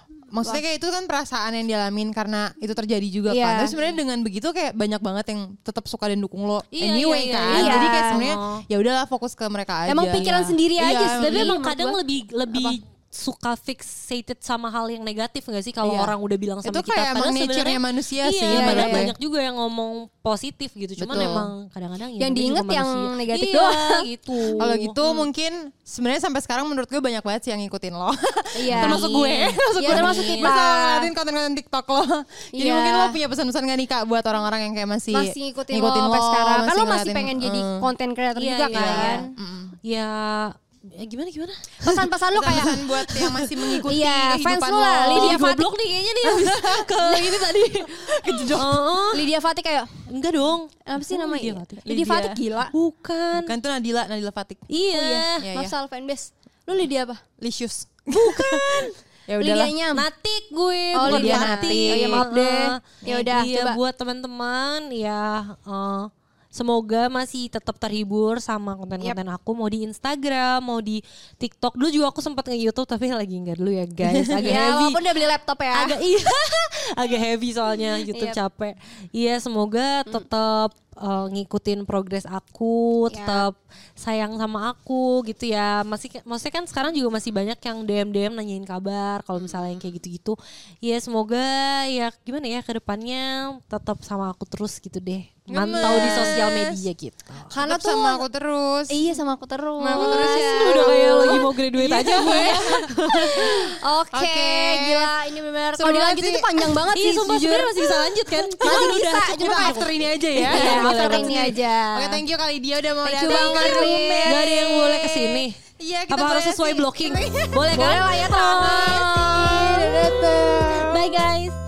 maksudnya kayak itu kan perasaan yang dialamin karena itu terjadi juga Iya. kan. Tapi sebenarnya dengan begitu kayak banyak banget yang tetap suka dan dukung lo Iya, iya, anyway iya, kan. iya. Jadi kayak sebenarnya Oh. ya udahlah fokus ke mereka aja. Emang pikiran sendiri aja sih. tapi emang Iya, iya. emang menurut kadang gua. lebih lebih suka fixated sama hal yang negatif gak sih kalau Iya. orang udah bilang sama Itu kita kayak emang sebenarnya- nature-nya manusia iya, sih. padahal Iya, iya. banyak juga yang ngomong positif gitu cuman Betul. emang kadang-kadang ya Yang namanya diinget juga yang manusia. negatif iya, doang. gitu Kalau gitu Hmm. mungkin sebenarnya sampai sekarang menurut gue banyak banget sih yang ngikutin lo. Iya. termasuk gue. Iya, termasuk gue. termasuk kita. Masa lo ngeliatin konten-konten TikTok lo. Jadi Iya. mungkin lo punya pesan-pesan gak nih Kak buat orang-orang yang kayak Iya. masih masih ngikutin, lo sampai sekarang kan lo masih ngeliatin, pengen jadi eh, content creator Iya, juga iya, kan ya ya gimana gimana pesan-pesan Iya, lo kayak pesan buat yang masih mengikuti Iya, fans kehidupan lo Oh, lah, lo. Lydia Lydia Fatih. goblok nih kayaknya nih habis ke ini tadi kejedok Lydia Fatih kayak Eh, enggak dong Oh, apa sih Emang namanya Lydia Oh, Lydia Fatih? Fatih, Lydia. gila bukan Kan itu Nadila, Nadila Fatik. Oh, iya, Iya, maaf iya. salah fanbase lu Lydia apa Licious. Bukan. ya udahlah. Lydianya Natik gue Oh, bukan Lydia Fatih. Natik. Oh, iya, maaf deh. Heeh. Ya udah, Iya, coba. buat teman-teman ya eh, semoga masih tetap terhibur sama konten-konten aku mau di Instagram, mau di TikTok. Dulu juga aku sempat nge-YouTube tapi lagi enggak dulu ya guys. Agak ya heavy. walaupun udah beli laptop ya Agak iya. agak heavy soalnya YouTube Yep. capek. Iya, semoga tetap eh, ngikutin progres Ya. aku, tetap sayang sama aku gitu ya. Masih maksudnya kan sekarang juga masih banyak yang DM DM nanyain kabar kalau misalnya yang kayak gitu-gitu. Iya, semoga ya gimana ya ke depannya tetap sama aku terus gitu deh. Mantau di sosial media gitu. karena Tetap tuh sama aku terus. iya sama aku terus Sama aku terus Lu ya. Iya, udah kayak lagi mau Iya, graduate aja gue. Oke, Oke. gila ini benar. Kalau Seru dilanjut banget itu sih. panjang banget Iya, sih. sumpah jujur. sebenarnya masih bisa lanjut kan? Masih bisa, Kita cuma after ini aja ya. Iya, Boleh, after boleh. ini aja. Oke, thank you kali dia udah mau Thank you datang banget, ke Rin. Rumes. Gak ada yang boleh kesini. Iya, kita Apa harus boleh sesuai sih. blocking? Boleh kan? Boleh lah ya, terang. Dadah. Bye guys.